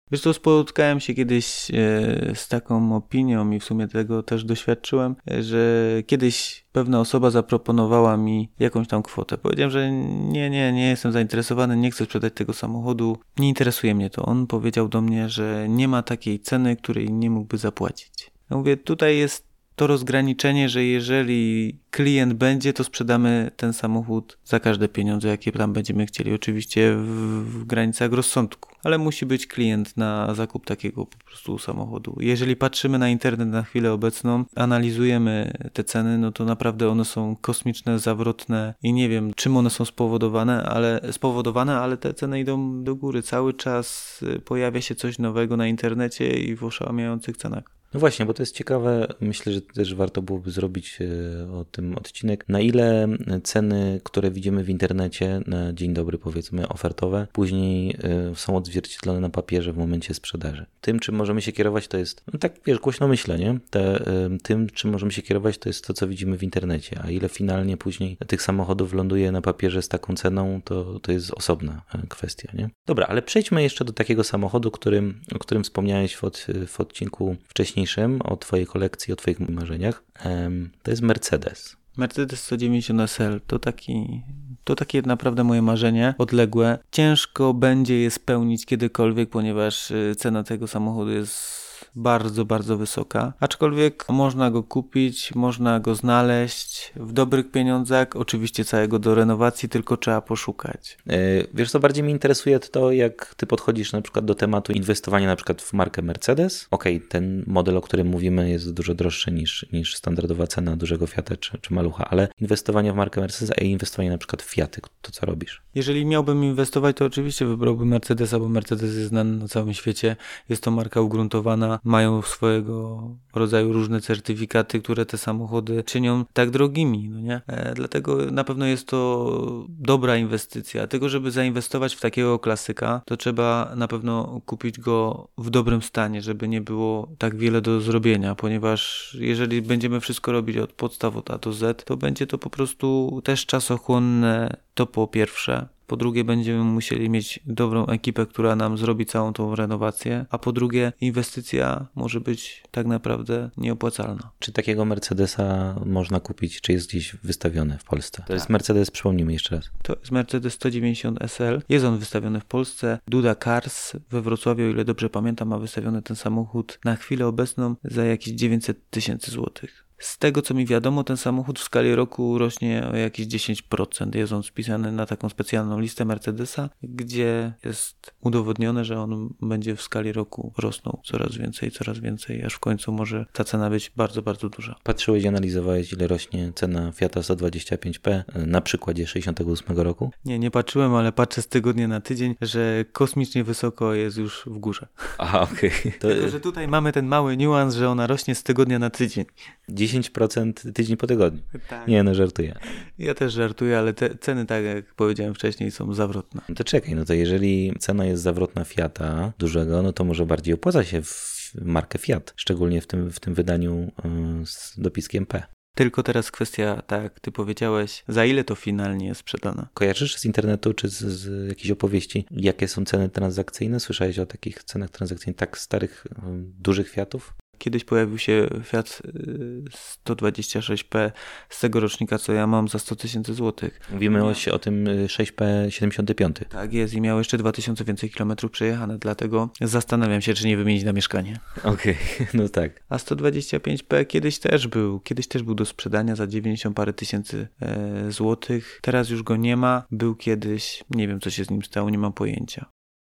Wiesz co, spotkałem się kiedyś e, z taką opinią i w sumie tego też doświadczyłem, e, że kiedyś pewna osoba zaproponowała mi jakąś tam kwotę. Powiedziałem, że nie, nie, nie jestem zainteresowany, nie chcę sprzedać tego samochodu, nie interesuje mnie to. On powiedział do mnie, że nie ma takiej ceny, której nie mógłby zapłacić. Ja mówię, tutaj jest to rozgraniczenie, że jeżeli klient będzie, to sprzedamy ten samochód za każde pieniądze, jakie tam będziemy chcieli. Oczywiście w, w, granicach rozsądku, ale musi być klient na zakup takiego po prostu samochodu. Jeżeli patrzymy na internet na chwilę obecną, analizujemy te ceny, no to naprawdę one są kosmiczne, zawrotne i nie wiem, czym one są spowodowane, ale spowodowane, ale te ceny idą do góry. Cały czas pojawia się coś nowego na internecie i w oszałamiających cenach. No właśnie, bo to jest ciekawe. Myślę, że też warto byłoby zrobić e, o tym odcinek. Na ile ceny, które widzimy w internecie na dzień dobry, powiedzmy, ofertowe, później e, są odzwierciedlone na papierze w momencie sprzedaży. Tym, czym możemy się kierować, to jest, no tak wiesz, głośno myślę, nie? Te, tym, czym możemy się kierować, to jest to, co widzimy w internecie. A ile finalnie później tych samochodów ląduje na papierze z taką ceną, to, to jest osobna e, kwestia, nie? Dobra, ale przejdźmy jeszcze do takiego samochodu, którym, o którym wspomniałeś w, od, w odcinku wcześniej o Twojej kolekcji, o Twoich marzeniach, to jest Mercedes. Mercedes 190 SL to taki to takie naprawdę moje marzenie odległe. Ciężko będzie je spełnić kiedykolwiek, ponieważ y, cena tego samochodu jest bardzo, bardzo wysoka. Aczkolwiek można go kupić, można go znaleźć w dobrych pieniądzach, oczywiście całego do renowacji, tylko trzeba poszukać. E, wiesz co, bardziej mnie interesuje to, jak ty podchodzisz na przykład do tematu inwestowania na przykład w markę Mercedes. Okej, okay, ten model, o którym mówimy jest dużo droższy niż, niż standardowa cena dużego Fiata czy, czy Malucha, ale inwestowanie w markę Mercedes, a inwestowanie na przykład w Fiaty, to co robisz? Jeżeli miałbym inwestować, to oczywiście wybrałbym Mercedesa, bo Mercedes jest znany na całym świecie. Jest to marka ugruntowana, mają swojego rodzaju różne certyfikaty, które te samochody czynią tak drogimi, no nie? E, dlatego na pewno jest to dobra inwestycja. Tylko, żeby zainwestować w takiego klasyka, to trzeba na pewno kupić go w dobrym stanie, żeby nie było tak wiele do zrobienia, ponieważ jeżeli będziemy wszystko robić od podstaw od A do Z, to będzie to po prostu też czasochłonne, to po pierwsze. Po drugie, będziemy musieli mieć dobrą ekipę, która nam zrobi całą tą renowację. A po drugie, inwestycja może być tak naprawdę nieopłacalna. Czy takiego Mercedesa można kupić, czy jest gdzieś wystawiony w Polsce? To tak. jest Mercedes, przypomnijmy jeszcze raz. To jest Mercedes 190 SL. Jest on wystawiony w Polsce. Duda Cars we Wrocławiu, o ile dobrze pamiętam, ma wystawiony ten samochód na chwilę obecną za jakieś 900 tysięcy złotych. Z tego co mi wiadomo, ten samochód w skali roku rośnie o jakieś 10%. Jest on spisany na taką specjalną listę Mercedesa, gdzie jest udowodnione, że on będzie w skali roku rosnął coraz więcej, coraz więcej, aż w końcu może ta cena być bardzo, bardzo duża. Patrzyłeś i analizowałeś, ile rośnie cena Fiata 125P na przykładzie 68 roku? Nie, nie patrzyłem, ale patrzę z tygodnia na tydzień, że kosmicznie wysoko jest już w górze. Aha, okej. Okay. To... Tylko, że tutaj mamy ten mały niuans, że ona rośnie z tygodnia na tydzień. 10% tydzień po tygodniu. Tak. Nie, no żartuję. Ja też żartuję, ale te ceny, tak jak powiedziałem wcześniej, są zawrotne. No to czekaj, no to jeżeli cena jest zawrotna Fiata dużego, no to może bardziej opłaca się w markę Fiat, szczególnie w tym, w tym wydaniu y, z dopiskiem P. Tylko teraz kwestia, tak jak ty powiedziałeś, za ile to finalnie jest sprzedane? Kojarzysz z internetu czy z, z jakiejś opowieści, jakie są ceny transakcyjne? Słyszałeś o takich cenach transakcyjnych tak starych, y, dużych Fiatów? Kiedyś pojawił się Fiat 126P y, z tego rocznika, co ja mam, za 100 tysięcy złotych. Mówimy o, o tym 6P75. Y, tak jest i miał jeszcze 2000 więcej kilometrów przejechane, dlatego zastanawiam się, czy nie wymienić na mieszkanie. Okej, okay, no tak. A 125P kiedyś też był, kiedyś też był do sprzedania za 90 parę tysięcy e, złotych. Teraz już go nie ma. Był kiedyś, nie wiem co się z nim stało, nie mam pojęcia.